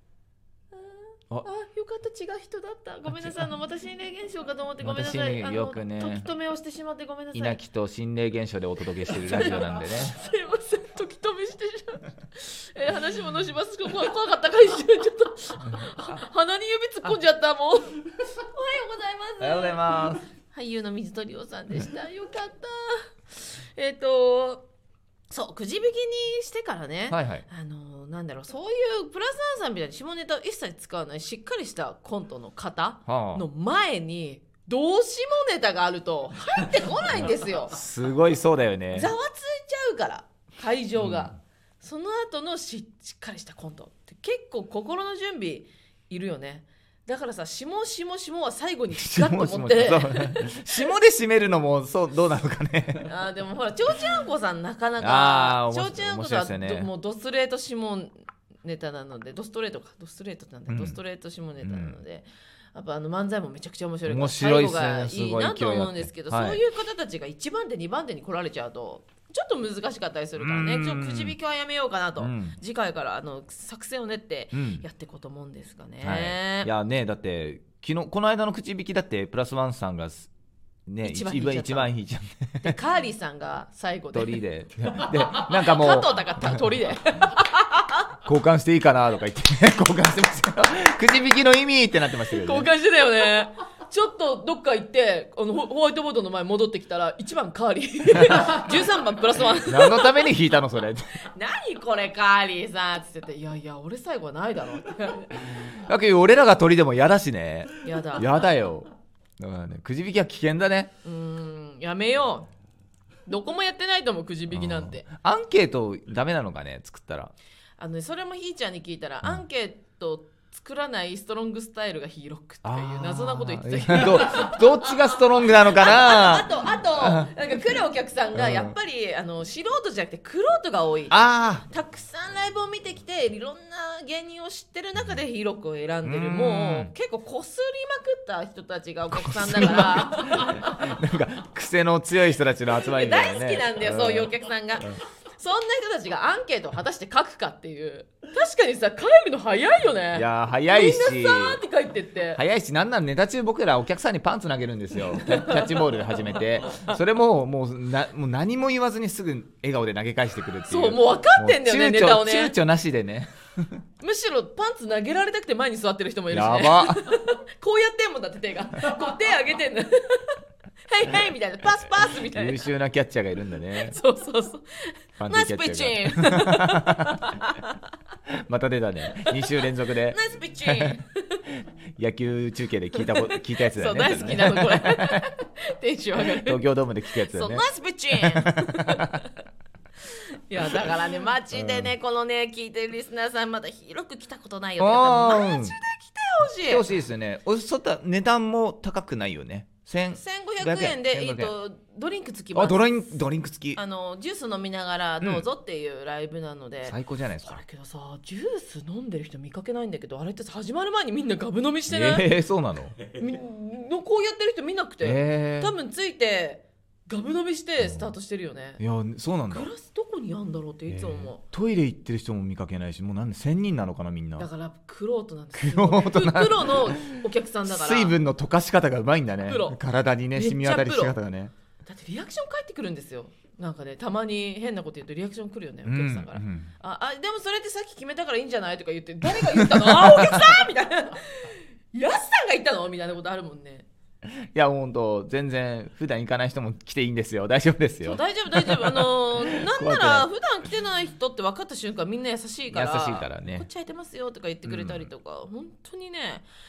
あーああよかった違う人だったごめんなさいあの私に霊現象かと思ってごめんな私さいあにのよくね時止めをしてしまってごめんなさい稲城と心霊現象でお届けしてるラジオなん でねすいません、時止めしてる。えー話ものします怖怖かったから一瞬ちょっと は鼻に指突っ込んじゃったもん。おはようございます。おはようございます俳優の水鳥おさんでした。よかった。えっ、と、そうくじ引きにしてからね。はいはいあのーなんだろうそういうプラスアンさんみたいに下ネタを一切使わないしっかりしたコントの方はの前にどう下ネタがあると入ってこないんですよあすごいそうだよねざわついちゃうから会場が、その後のししっかりしたコントって結構心の準備いるよねだからさ「しもしもしも」は最後にし下かっとも思って下もそう 下で締めるのもそうどうなのかねあーでもほらちょうちんあんこさんなかなあーかちょうちんあんこさんはど、面白いですよねもうドストレート下ネタなのでドストレートかドストレートなんで、うんドストレート下ネタなので。やっぱあの漫才もめちゃくちゃ面白いから面白いっすね最後がいいなすごい勢いあとって思うんですけど、はいそういう方たちが1番手2番手に来られちゃうとちょっと難しかったりするからねうんちょっとくじ引きはやめようかなと、うん次回からあの作戦を練ってうんやっていこうと思うんですがね、はい、いやねだって昨日この間の口引きだってプラスワンさんがすね一一番番引いちゃった一番引いちゃっでカーリーさんが最後た鳥で ででなんかも加う藤隆が鳥で交換していいかなとか言って交換してましたよ口引きの意味ってなってましたけど、交ね、換してたよねちょっとどっか行ってあのホホワイトボードの前戻ってきたら1番カーリー 13番プラスワン何のために引いたのそれ何これカーリーさんっつってていやいや俺最後はないだろ ってだけど俺らが鳥でも嫌だしねやだ嫌だよだからねくじ引きは危険だねうーんやめようどこもやってないと思うくじ引きなんてうんアンケートダメなのかね作ったらあのね、それもひーちゃんに聞いたら、アンケートを作らないストロングスタイルがヒーロックっていう謎なこと言ってたけどあーどどっちがストロングなのかな あとあとなんか来るお客さんがうんやっぱり、あの素人じゃなくて苦労人が多いあたくさんライブを見てきていろんな芸人を知ってる中でヒーロックを選んでるうんもう結構こすりまくった人たちがお客さんだからあなんか癖の強い人たちの集まりだよ 大ね好きなんだよそういうお客さんが。そんな人たちがアンケートを果たして書くかっていう確かにさ帰るの早いよねいやー早いしみんなさーって帰ってって早いしなんならネタ中僕らお客さんにパンツ投げるんですよキャキャッチボール始めてそれももうなもう何も言わずにすぐ笑顔で投げ返してくるっていうそうもう分かってんだよねもうネ躊躇タをね躊躇なしでねむしろパンツ投げられたくて前に座ってる人もいるしやね ばこうやってんもんだって手がこう手上げてんの はいはいみたいなパスパスみたい優な秀なキャッチャーがいるんだねそうそうそうパンナイチキスャピッッチチャー ンがまた出たね2週連続でナイスピッチン野球中継で聞いたこ聞いたやつだそようね大好きなのこ れテンション上がる東京ドームで聞くやつだそようねナイスピッチ ンいやだからね街でね、このね聞いてるリスナーさんまだ広く来たことないよって方うんマジ来で来ててほほしいしいですよねおそった値段も高くないよね1000 1500円でえっ1500円とドリンクつきまあすドリンドリンク付きあのジュース飲みながらどうぞっていうライブなので、最高じゃないですこかれけどさジュース飲んでる人見かけないんだけどあれってさ始まる前にみんなガブ飲みしてない、えー、そうなのみのこうやってる人見なくて、えー多分ついてガブ飲みしてスタートしてるよね、いやそうなんだグラスどこにあんだろうっていつも思う、えートイレ行ってる人も見かけないしもうなんで1000人なのかなみんなだからクロートなんです玄人なプロのお客さんだから水分の溶かし方がうまいんだねプロ体にねめっちゃ染み渡りし方がねだってリアクション返ってくるんですよなんかねたまに変なこと言うとリアクション来るよねおうん客さんから、うんああでもそれってさっき決めたからいいんじゃないとか 言って誰が言ったのあお客さんみたいなやすさんが言ったのみたいなことあるもんねやもう本当全然普段行かない人も来ていいんですよ大丈夫ですそうよ大丈夫大丈夫あの ーなん怖くなないら普段来てない人って分かった瞬間みんな優しいから優しいからねこっち空いてますよとか言ってくれたりとか、本当にね